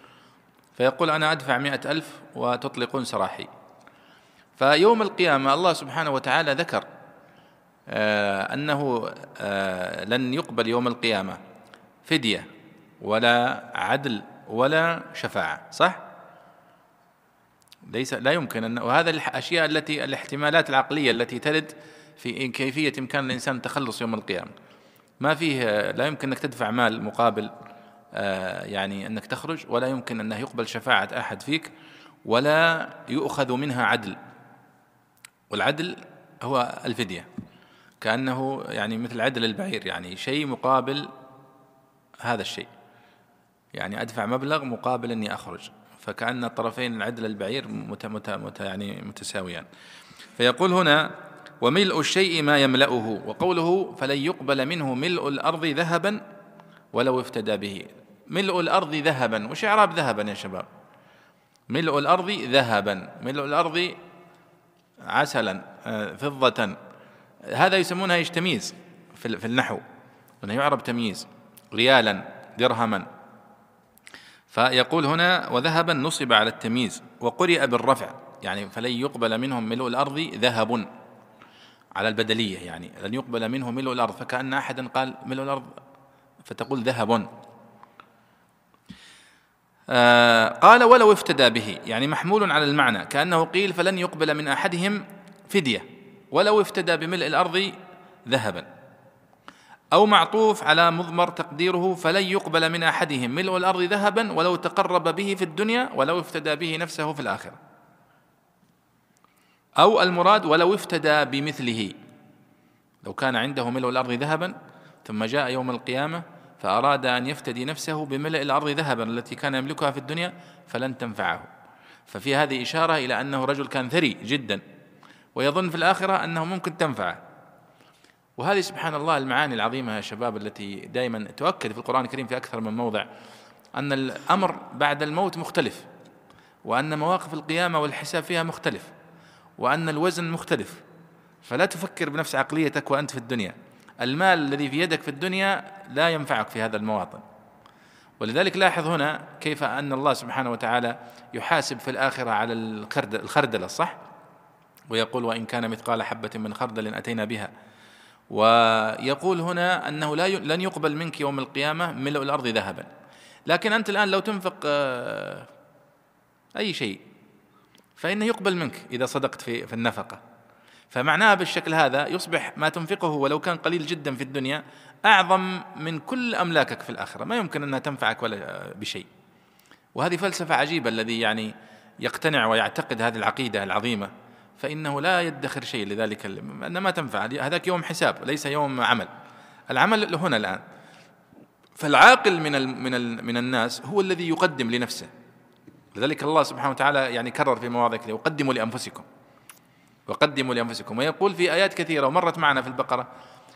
فيقول أنا أدفع مئة ألف وتطلقون سراحي. فيوم القيامة الله سبحانه وتعالى ذكر آه، أنه آه، لن يقبل يوم القيامة فدية ولا عدل ولا شفاعة صح؟ ليس لا يمكن أن وهذا الأشياء التي الاحتمالات العقلية التي ترد في كيفية إمكان الإنسان التخلص يوم القيامة. ما فيه لا يمكن أنك تدفع مال مقابل يعني أنك تخرج ولا يمكن أنه يقبل شفاعة أحد فيك ولا يؤخذ منها عدل. والعدل هو الفدية. كأنه يعني مثل عدل البعير يعني شيء مقابل هذا الشيء. يعني أدفع مبلغ مقابل أني أخرج. فكأن الطرفين العدل البعير مت مت مت يعني متساويان. فيقول هنا وملء الشيء ما يملأه. وقوله فلن يقبل منه ملء الأرض ذهبا ولو افتدى به. ملء الأرض ذهبا. وش إعراب ذهبا يا شباب؟ ملء الأرض ذهبا. ملء الأرض عسلا آه، فضة. هذا يسمونها إيش؟ تمييز في النحو. إنه يعرب تمييز. ريالا درهما. فيقول هنا وذهبا نصب على التمييز. وقرئ بالرفع. يعني فلن يقبل منهم ملء الأرض ذهب. على البدلية يعني. لن يقبل منه ملء الأرض. فكأن احدا قال ملء الأرض فتقول ذهب. آه قال ولو افتدى به يعني محمول على المعنى كأنه قيل فلن يقبل من أحدهم فدية. ولو افتدى بملء الأرض ذهبا. أو معطوف على مضمر تقديره فلن يقبل من أحدهم. ملء الأرض ذهبا ولو تقرب به في الدنيا ولو افتدى به نفسه في الآخرة. أو المراد ولو افتدى بمثله. لو كان عنده ملء الأرض ذهبا ثم جاء يوم القيامة فأراد أن يفتدي نفسه بملء الأرض ذهبا التي كان يملكها في الدنيا فلن تنفعه. ففي هذه إشارة إلى أنه رجل كان ثري جدا ويظن في الآخرة أنه ممكن تنفعه. وهذه سبحان الله المعاني العظيمة يا شباب التي دائما تؤكد في القرآن الكريم في أكثر من موضع أن الأمر بعد الموت مختلف وأن مواقف القيامة والحساب فيها مختلف وأن الوزن مختلف. فلا تفكر بنفس عقليتك وأنت في الدنيا. المال الذي في يدك في الدنيا لا ينفعك في هذا المواطن. ولذلك لاحظ هنا كيف أن الله سبحانه وتعالى يحاسب في الآخرة على الخردل الصح ويقول وإن كان مثقال حبة من خردل أتينا بها. ويقول هنا أنه لا لن يقبل منك يوم القيامة ملء الأرض ذهبا. لكن أنت الآن لو تنفق آه، أي شيء فإنه يقبل منك إذا صدقت في في النفقة. فمعناها بالشكل هذا يصبح ما تنفقه ولو كان قليل جدا في الدنيا أعظم من كل أملاكك في الآخرة. ما يمكن أنها تنفعك ولا بشيء. وهذه فلسفة عجيبة الذي يعني يقتنع ويعتقد هذه العقيدة العظيمة فإنه لا يدخر شيء لذلك أن ما تنفع. هذاك يوم حساب ليس يوم عمل. العمل هنا الآن. فالعاقل من من من الناس هو الذي يقدم لنفسه. لذلك الله سبحانه وتعالى يعني كرر في مواضع كثيرة وقدموا لأنفسكم. وقدموا لأنفسكم. ويقول في آيات كثيرة ومرت معنا في البقرة